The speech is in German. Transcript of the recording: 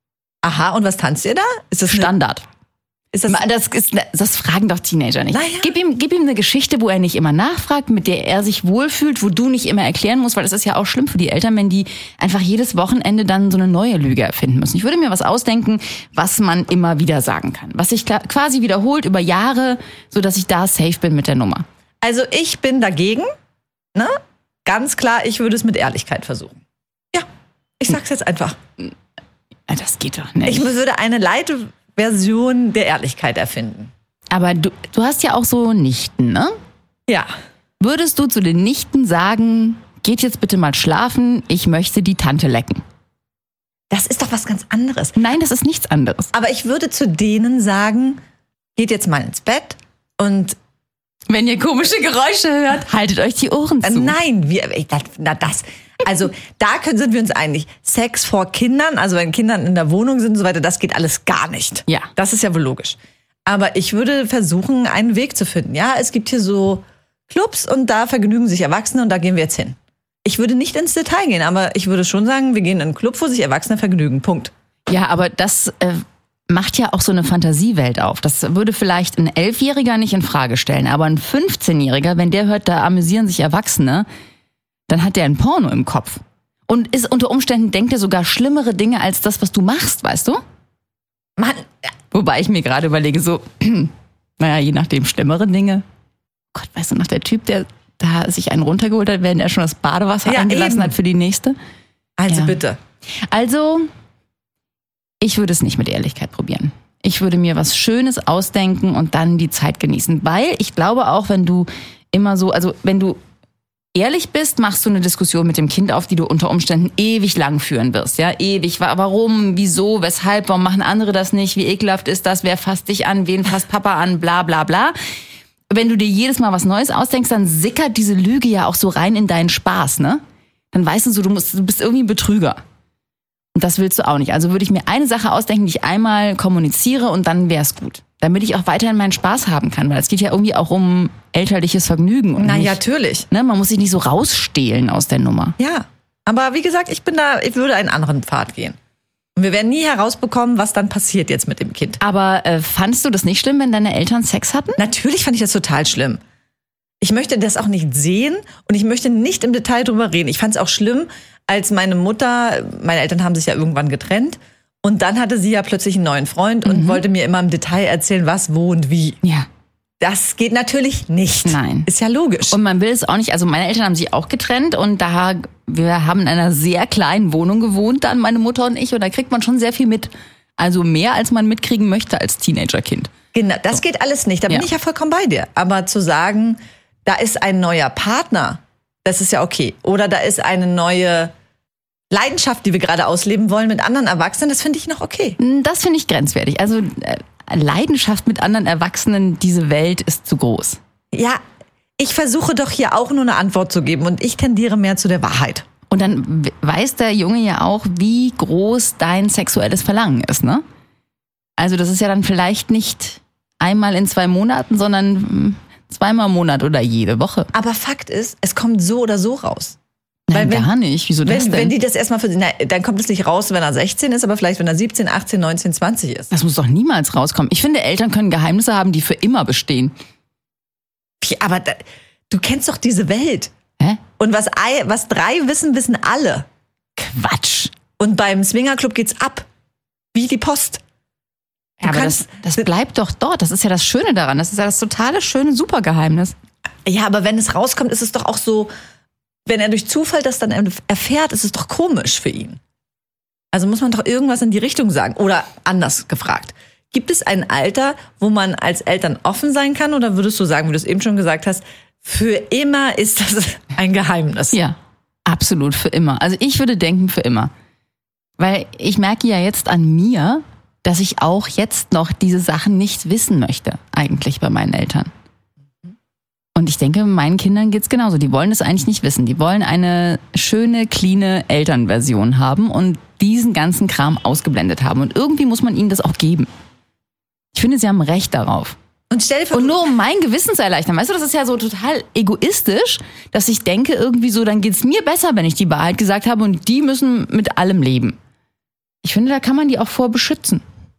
Aha, und was tanzt ihr da? Ist das Standard. Ist das, Das, ist, das fragen doch Teenager nicht. Naja. Gib, ihm, gib ihm eine Geschichte, wo er nicht immer nachfragt, mit der er sich wohlfühlt, wo du nicht immer erklären musst, weil das ist ja auch schlimm für die Eltern, wenn die einfach jedes Wochenende dann so eine neue Lüge erfinden müssen. Ich würde mir was ausdenken, was man immer wieder sagen kann. Was sich quasi wiederholt über Jahre, so dass ich da safe bin mit der Nummer. also ich bin dagegen. Ne? Ganz klar, ich würde es mit Ehrlichkeit versuchen. Ja, ich sag's jetzt einfach. Das geht doch nicht. Ich würde eine Light-Version der Ehrlichkeit erfinden. Aber du, du hast ja auch so Nichten, ne? Ja. Würdest du zu den Nichten sagen, geht jetzt bitte mal schlafen, ich möchte die Tante lecken? Das ist doch was ganz anderes. Nein, das ist nichts anderes. Aber ich würde zu denen sagen, geht jetzt mal ins Bett und Wenn ihr komische Geräusche hört, haltet euch die Ohren äh, zu. nein, wir, na das. Also da können, sind wir uns einig. Sex vor Kindern, also wenn Kindern in der Wohnung sind und so weiter, das geht alles gar nicht. Ja. Das ist ja wohl logisch. Aber ich würde versuchen, einen Weg zu finden. Ja, es gibt hier so Clubs und da vergnügen sich Erwachsene und da gehen wir jetzt hin. Ich würde nicht ins Detail gehen, aber ich würde schon sagen, wir gehen in einen Club, wo sich Erwachsene vergnügen. Punkt. Ja, aber das äh, macht ja auch so eine Fantasiewelt auf. Das würde vielleicht ein Elfjähriger nicht in Frage stellen, aber ein 15-Jähriger, wenn der hört, da amüsieren sich Erwachsene, dann hat der ein Porno im Kopf. Und ist unter Umständen denkt er sogar schlimmere Dinge als das, was du machst, weißt du? Mann, Wobei ich mir gerade überlege, so, naja, je nachdem schlimmere Dinge. Gott, weißt du noch, der Typ, der da sich einen runtergeholt hat, während er schon das Badewasser Ja, eingelassen eben. hat für die nächste. also Ja. bitte. Also, ich würde es nicht mit Ehrlichkeit probieren. Ich würde mir was Schönes ausdenken und dann die Zeit genießen. Weil ich glaube auch, wenn du immer so, also wenn du ehrlich bist, machst du eine Diskussion mit dem Kind auf, die du unter Umständen ewig lang führen wirst. Ja, ewig. Wa- Warum? Wieso? Weshalb? Warum machen andere das nicht? Wie ekelhaft ist das? Wer fasst dich an? Wen fasst Papa an? Bla, bla, bla. Wenn du dir jedes Mal was Neues ausdenkst, dann sickert diese Lüge ja auch so rein in deinen Spaß, ne? Dann weißt du so, du, musst, du bist irgendwie ein Betrüger. Und das willst du auch nicht. Also würde ich mir eine Sache ausdenken, die ich einmal kommuniziere und dann wär's gut. Damit ich auch weiterhin meinen Spaß haben kann, weil es geht ja irgendwie auch um elterliches Vergnügen. Und Na ja, nicht, natürlich. ne, man muss sich nicht so rausstehlen aus der Nummer. Ja. Aber wie gesagt, ich bin da, ich würde einen anderen Pfad gehen. Und wir werden nie herausbekommen, was dann passiert jetzt mit dem Kind. Aber äh, fandst du das nicht schlimm, wenn deine Eltern Sex hatten? Natürlich fand ich das total schlimm. Ich möchte das auch nicht sehen und ich möchte nicht im Detail drüber reden. Ich fand es auch schlimm, als meine Mutter, meine Eltern haben sich ja irgendwann getrennt und dann hatte sie ja plötzlich einen neuen Freund und wollte mir immer im Detail erzählen, was, wo und wie. Ja. Das geht natürlich nicht. Nein. Ist ja logisch. Und man will es auch nicht, also meine Eltern haben sich auch getrennt und da, wir haben in einer sehr kleinen Wohnung gewohnt, dann meine Mutter und ich, und da kriegt man schon sehr viel mit. Also mehr, als man mitkriegen möchte als Teenagerkind. Genau, das geht alles nicht. Da bin Ja. ich ja vollkommen bei dir. Aber zu sagen, da ist ein neuer Partner, das ist ja okay. Oder da ist eine neue Leidenschaft, die wir gerade ausleben wollen mit anderen Erwachsenen, das finde ich noch okay. Das finde ich grenzwertig. Also äh, Leidenschaft mit anderen Erwachsenen, diese Welt ist zu groß. Ja, ich versuche doch hier auch nur eine Antwort zu geben und ich tendiere mehr zu der Wahrheit. Und dann weiß der Junge ja auch, wie groß dein sexuelles Verlangen ist, ne? Also das ist ja dann vielleicht nicht einmal in zwei Monaten, sondern mm, zweimal im Monat oder jede Woche. Aber Fakt ist, es kommt so oder so raus. Nein, wenn- gar nicht. Wieso das Wenn, denn? wenn die das erstmal für, na, dann kommt es nicht raus, wenn er 16 ist, aber vielleicht, wenn er 17, 18, 19, 20 ist. das muss doch niemals rauskommen. Ich finde, Eltern können Geheimnisse haben, die für immer bestehen. Aber da, du kennst doch diese Welt. Hä? Und was, was drei wissen, wissen alle. Quatsch. Und beim Swingerclub geht's ab. Wie die Post. Du Ja, aber das, das bleibt doch dort. Das ist ja das Schöne daran. Das ist ja das totale schöne Supergeheimnis. Ja, aber wenn es rauskommt, ist es doch auch so, wenn er durch Zufall das dann erfährt, ist es doch komisch für ihn. Also muss man doch irgendwas in die Richtung sagen. Oder anders gefragt. Gibt es ein Alter, wo man als Eltern offen sein kann? Oder würdest du sagen, wie du es eben schon gesagt hast, für immer ist das ein Geheimnis? Ja, absolut, für immer. Also ich würde denken, für immer. Weil ich merke ja jetzt an mir, dass ich auch jetzt noch diese Sachen nicht wissen möchte, eigentlich bei meinen Eltern. Und ich denke, meinen Kindern geht's genauso. Die wollen es eigentlich nicht wissen. Die wollen eine schöne, cleane Elternversion haben und diesen ganzen Kram ausgeblendet haben. Und irgendwie muss man ihnen das auch geben. Ich finde, sie haben Recht darauf. Und stell vor, Und nur um mein Gewissen zu erleichtern. Weißt du, das ist ja so total egoistisch, dass ich denke, irgendwie so, dann geht's mir besser, wenn ich die Wahrheit gesagt habe und die müssen mit allem leben. Ich finde, da kann man die auch vor beschützen.